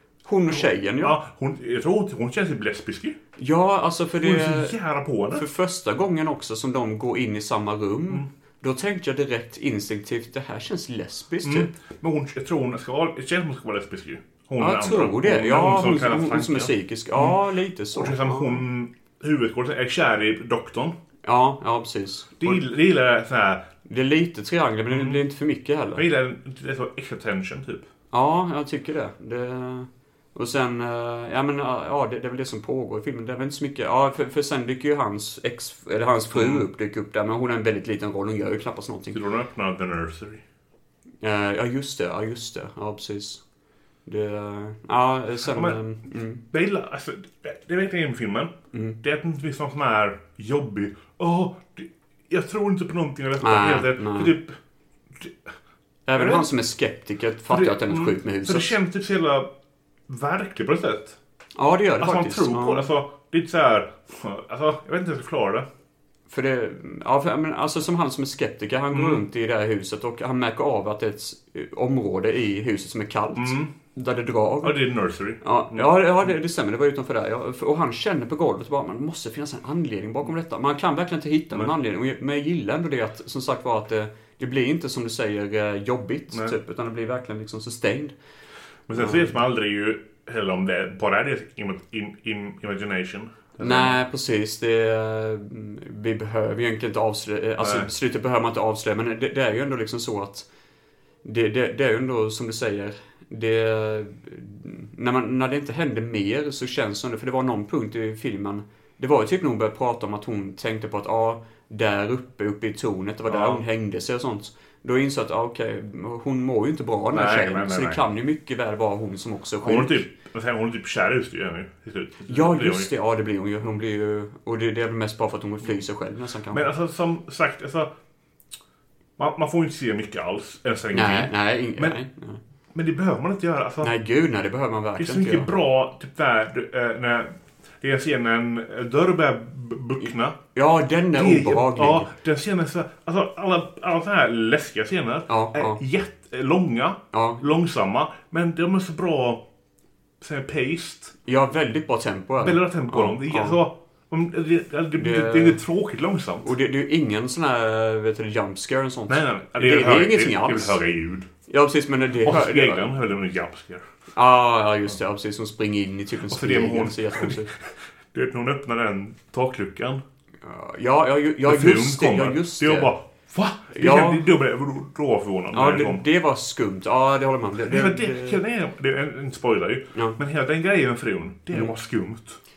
Hon och tjejen, ja. ja, hon, jag tror hon, hon känns typ lesbisk ju. Ja, alltså för Hon är så det... jävla på henne. För första gången också som de går in i samma rum. Då tänkte jag direkt instinktivt, det här känns lesbiskt typ. Mm. Men hon, jag tror hon ska vara, det känns som hon ska vara lesbisk ju. Hon Ja, den jag andra. tror det. Ja, hon, kallas hon, hon som är Franka. psykisk. Ja, lite så. Och sen som hon, huvudskådisen, är kär i doktorn. Ja, ja precis. Det gillar, det gillar jag sån här, Det är lite triangel, Mm. men det blir inte för mycket heller. jag gillar det är så extra tension typ. Ja, jag tycker det. det... Och sen, eh, ja men ja, ja, det, det är väl det som pågår i filmen. Det är väl inte så mycket, ja för, för sen dyker ju hans ex, eller hans fru Mm. upp, dyker upp där. Men hon har en väldigt liten roll, hon gör ju knappast någonting. Det är då de öppnar The Nursery. Eh, Ja just det, ja just det, ja precis. Det, ja sen, Ja, men- eh, mm, Jag gillar, alltså, det, det vet jag med filmen. Det är att det inte finns någon sån här jobbig, åh, det, jag tror inte på någonting eller Nej, nej. För typ, även men- han som är skeptiker fattar det- att den är mm, sjuk med För det huset. känns typ så jävla verkligt på något sätt. Ja det gör det Alltså man faktiskt. tror ja. på det. Alltså, det är inte så här, alltså, jag vet inte hur jag ska förklara det. För det, ja, för, men, alltså som han som är skeptiker, han går runt i det här huset och han märker av att det är ett s- område i huset som är kallt. Där det drar. Mm. Ja, det är Nursery. Ja, ja, ja det, det stämmer. Det var utanför där. Ja, och han känner på golvet bara, man måste finnas en anledning bakom detta. Man kan verkligen inte hitta någon anledning. Och jag- Men jag gillar ändå det att, som sagt var, att det, det blir inte som du säger eh, jobbigt, typ. Utan det blir verkligen liksom sustained. Men sen så vet man aldrig ju heller om det bara är deras im- im- im- imagination. Nej, precis. Det, eh, vi behöver ju egentligen inte avslöja... eh, Alltså, Nej. slutet behöver man inte avslöja, men det, det är ju ändå liksom så att... Det, det, det är ju ändå, som du säger, det... När, man, när det inte hände mer så känns det som det, för det var någon punkt i filmen... Det var ju typ när hon började prata om att hon tänkte på att, ja, ah, där uppe, uppe i tornet, det var där Ja. hon hängde sig och sånt. Då insåg jag att, ah, okej, hon mår ju inte bra den här Nej, tjejen. nej, nej, så det nej. kan ju mycket väl vara hon som också är Hon sjuk. är typ, vad säger jag, hon är typ kär i just det nu till slut. Ja, blir hon ju. just det. Ja, det blir hon ju. Hon blir ju... Och det, det är väl mest bara för att hon vill fly sig själv nästan kanske. Men alltså som sagt, alltså, man, man får ju inte se mycket alls än så länge. nej, nej, ing- Men- nej, nej. Men det behöver man inte göra. Alltså, Nej, gud nej. Det behöver man det är så verkligen inte mycket göra. bra, typ där, eh, när det är scenen, eh, dörr börjar b- buckna. Ja, den är Det är- obehaglig. Ja, den scenen, så, alltså alla, alla så här läskiga scener Ja, är ja. jättelånga, Ja. långsamma, men de är så bra så här, paced. Ja, väldigt bra tempo. är det. Väldigt bra tempo på Ja, dem. Det, är ja. alltså, om- det, det, det, det, det är tråkigt långsamt. Och det, det är ju ingen sån här, vet du, jump scare och sånt. Nej, nej, nej. Det- det är höga- ingenting det, alls. Det är väl höga ljud. Ja, precis. Men det... det, Och så det- speglaren höll den med jumpscare. Ja, ja, just det. Ja, precis. Hon springer in i typ en så det är spegel. hon. så jättekonstigt. Du vet, när hon öppnar den takluckan. Ja, ja, ja, ja, när frun just det. Ja, kommer. just Det var det. bara, va? Det Ja. kände, då, blev, då, då var jag förvånad Ja, när den det, kom. det var skumt. Ja, det håller man. Det, Det, det, det, det, hela den, det är en, en spoiler ju. Ja. Men hela den grejen med frun, det var skumt.